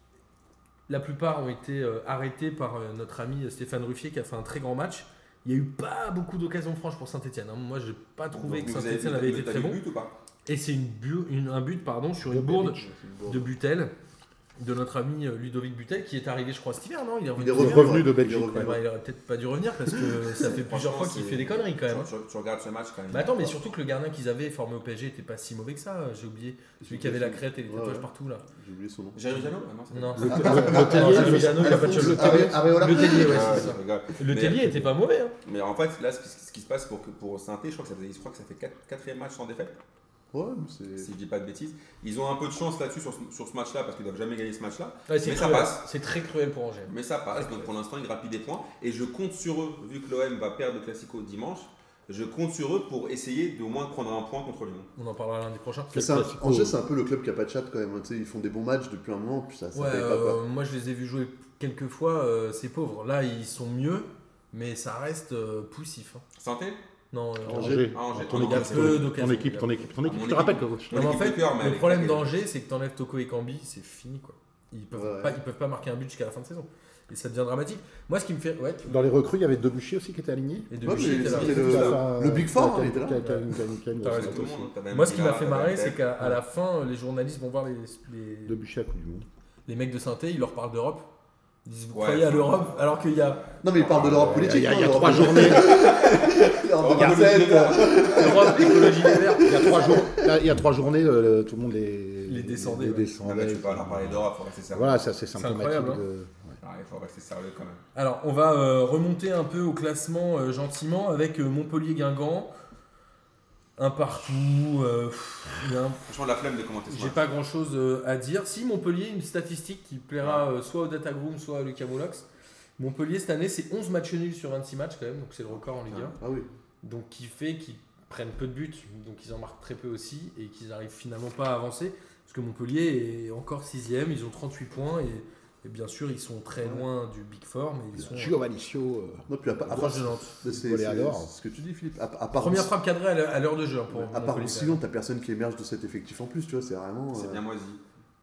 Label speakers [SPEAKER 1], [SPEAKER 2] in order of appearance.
[SPEAKER 1] La plupart ont été euh, arrêtés par euh, notre ami Stéphane Ruffier qui a fait un très grand match. Il n'y a eu pas beaucoup d'occasions franches pour Saint-Etienne. hein. Moi, je n'ai pas trouvé
[SPEAKER 2] Donc,
[SPEAKER 1] que
[SPEAKER 2] vous avez-
[SPEAKER 1] Saint-Etienne
[SPEAKER 2] vous
[SPEAKER 1] avait
[SPEAKER 2] avez-
[SPEAKER 1] été
[SPEAKER 2] t'as
[SPEAKER 1] très
[SPEAKER 2] vu
[SPEAKER 1] bon.
[SPEAKER 2] le but ou pas
[SPEAKER 1] Et c'est une bu- une- un but pardon, sur une bourde de Butel. de notre ami euh, Ludovic Butel qui est arrivé, je crois, cet hiver, non Il est revenu.
[SPEAKER 3] est
[SPEAKER 4] Il est
[SPEAKER 3] revenu,
[SPEAKER 4] revenu de
[SPEAKER 3] ouais.
[SPEAKER 4] Belgique.
[SPEAKER 3] Il est revenu,
[SPEAKER 4] ouais.
[SPEAKER 1] Ouais, il aurait peut-être pas dû revenir parce que ça fait plusieurs fois qu'il
[SPEAKER 2] c'est-
[SPEAKER 1] fait des conneries quand même. hein.
[SPEAKER 2] Tu, tu- tu regardes ce match quand même.
[SPEAKER 1] Mais Bah attends, mais surtout que le gardien qu'ils avaient formé au PSG était pas si mauvais que ça, euh, j'ai oublié. Celui qui avait la crête et les
[SPEAKER 3] Ouais,
[SPEAKER 1] tatouages
[SPEAKER 3] ouais.
[SPEAKER 1] partout là.
[SPEAKER 3] J'ai oublié son nom.
[SPEAKER 2] Jérémy Jano Ah non, c'est
[SPEAKER 1] Non,
[SPEAKER 2] pas-
[SPEAKER 1] le,
[SPEAKER 4] Le- le- le Tellier,
[SPEAKER 1] Jano,
[SPEAKER 4] le-
[SPEAKER 1] il a pas de
[SPEAKER 4] Alphonse
[SPEAKER 1] cheveux.
[SPEAKER 4] Are- Areola.
[SPEAKER 1] Ah, Le Tellier, ouais,
[SPEAKER 2] Ah,
[SPEAKER 1] c'est ça.
[SPEAKER 2] je rigole.
[SPEAKER 1] Le
[SPEAKER 2] Mais-
[SPEAKER 1] Tellier était pas mauvais. hein.
[SPEAKER 2] Mais en fait, là, ce qui, ce qui se passe pour, que, pour Saint-Étienne, je crois que ça, fait- je crois que ça fait 4 quatrième match sans défaite,
[SPEAKER 3] Ouais, mais c'est.
[SPEAKER 2] si je dis pas de bêtises. Ils ont un peu de chance là-dessus sur, ce- sur ce match-là parce qu'ils doivent jamais gagner ce match-là.
[SPEAKER 1] Ouais, Ah, c'est
[SPEAKER 2] Mais ça
[SPEAKER 1] cruel.
[SPEAKER 2] passe.
[SPEAKER 1] C'est très cruel pour Angers.
[SPEAKER 2] Mais ça passe, donc pour l'instant, ils grappillent des points. Et je compte sur eux, vu que l'OM va perdre le Classico dimanche, je compte sur eux pour essayer d'au moins prendre un point contre Lyon.
[SPEAKER 1] On en parlera lundi prochain.
[SPEAKER 3] Mais
[SPEAKER 4] Quel
[SPEAKER 3] c'est un-
[SPEAKER 4] classico.
[SPEAKER 3] Angers, c'est un peu le club qui a pas de chat quand même. hein, tu sais, Ils font des bons matchs depuis un moment, puis ça ça
[SPEAKER 1] Ouais,
[SPEAKER 3] paye pas. quoi.
[SPEAKER 1] euh, moi je les ai vus jouer quelques fois, euh, c'est pauvre. Là ils sont mieux, mais ça reste euh, poussif. hein.
[SPEAKER 2] Santé
[SPEAKER 1] Non, euh,
[SPEAKER 3] Angers.
[SPEAKER 4] Angers.
[SPEAKER 2] Ah, Angers.
[SPEAKER 4] Ton
[SPEAKER 1] Il y a
[SPEAKER 4] équipe,
[SPEAKER 1] peu
[SPEAKER 4] ton équipe, ton
[SPEAKER 1] d'occasions.
[SPEAKER 4] équipe, ton équipe, ton
[SPEAKER 2] Ah,
[SPEAKER 4] équipe.
[SPEAKER 2] mon
[SPEAKER 4] Je te rappelle que coach.
[SPEAKER 1] Non, mais
[SPEAKER 2] Mon
[SPEAKER 1] en
[SPEAKER 2] équipe de
[SPEAKER 1] fait,
[SPEAKER 2] cœur, mais
[SPEAKER 1] le
[SPEAKER 2] avec
[SPEAKER 1] problème
[SPEAKER 2] la-
[SPEAKER 1] d'Angers, c'est que t'enlèves Toko et Cambi, c'est fini quoi. Ils peuvent,
[SPEAKER 3] Ouais.
[SPEAKER 1] pas, ils peuvent pas marquer un but jusqu'à la fin de saison. Et ça devient dramatique. Moi ce qui me fait. Ouais, tu-
[SPEAKER 4] Dans les recrues, il y avait Debuchy aussi qui était aligné.
[SPEAKER 1] et de
[SPEAKER 3] Ouais,
[SPEAKER 1] Bichy,
[SPEAKER 3] mais
[SPEAKER 1] t'as la-
[SPEAKER 3] c'était le- le Big Four,
[SPEAKER 4] euh,
[SPEAKER 3] il était là.
[SPEAKER 1] T'as raison.
[SPEAKER 2] Tout le monde, t'as même
[SPEAKER 1] Moi, ce qui
[SPEAKER 2] Villa,
[SPEAKER 1] m'a fait
[SPEAKER 2] t'as
[SPEAKER 1] marrer,
[SPEAKER 2] même
[SPEAKER 1] c'est
[SPEAKER 2] Pep.
[SPEAKER 1] qu'à à la fin, les journalistes vont voir les, les,
[SPEAKER 4] Debuchy à Coupe du Monde.
[SPEAKER 1] les mecs de synthé, ils leur parlent d'Europe. Ils disent, vous
[SPEAKER 2] Ouais.
[SPEAKER 1] croyez à l'Europe Alors qu'il y a
[SPEAKER 3] Non, mais ils parlent de l'Europe
[SPEAKER 4] Ah, Il y a-
[SPEAKER 3] politique. hein,
[SPEAKER 4] il y a- il y a
[SPEAKER 3] non,
[SPEAKER 4] trois
[SPEAKER 3] l'Europe-
[SPEAKER 4] journées.
[SPEAKER 3] En
[SPEAKER 2] Oh, regarde le
[SPEAKER 3] 2007,
[SPEAKER 2] Villa.
[SPEAKER 1] Europe, écologie des verts.
[SPEAKER 4] Il y a trois jours- là, il y a trois journées, euh, tout le monde les,
[SPEAKER 1] Les descendait,
[SPEAKER 4] les
[SPEAKER 1] ouais.
[SPEAKER 2] Ah,
[SPEAKER 4] descendait.
[SPEAKER 2] là, tu vas leur parler d'Europe, faut rester sérieux.
[SPEAKER 4] Voilà, ça c'est
[SPEAKER 1] incroyable,
[SPEAKER 4] symptomatique.
[SPEAKER 1] hein.
[SPEAKER 4] de-
[SPEAKER 2] Ah, il faut rester sérieux quand même.
[SPEAKER 1] Alors, on va euh, remonter un peu au classement euh, gentiment avec euh, Montpellier-Guingamp. Un partout. euh, pff, il y a un-
[SPEAKER 2] Franchement, la flemme de commenter ce
[SPEAKER 1] J'ai
[SPEAKER 2] match.
[SPEAKER 1] pas grand chose à dire. Si Montpellier, une statistique qui plaira euh, soit au Datagroom, soit à Lucas Moulox. Montpellier, cette année, c'est 11 matchs nuls sur 26 matchs quand même, donc c'est le record en Ligue 1.
[SPEAKER 3] Ah oui.
[SPEAKER 1] Donc qui fait qu'ils prennent peu de buts, donc ils en marquent très peu aussi, et qu'ils n'arrivent finalement pas à avancer. Parce que Montpellier est encore sixième, ils ont 38 points, et, et bien sûr ils sont très loin du Big Four, mais ils sont
[SPEAKER 4] Giovanni Sio, euh,
[SPEAKER 3] Non, puis à part- à part-
[SPEAKER 1] proches de Nantes.
[SPEAKER 3] c'est- c'est-
[SPEAKER 4] Voler à l'or.
[SPEAKER 3] c'est ce que tu dis, Philippe. À, à part
[SPEAKER 1] Première frappe cadrée à l'heure- à l'heure de jeu hein, pour
[SPEAKER 3] À part
[SPEAKER 1] Montpellier.
[SPEAKER 3] Roussillon, t'as personne qui émerge de cet effectif en plus, tu vois, c'est vraiment.
[SPEAKER 2] C'est
[SPEAKER 3] euh,
[SPEAKER 2] bien moisi.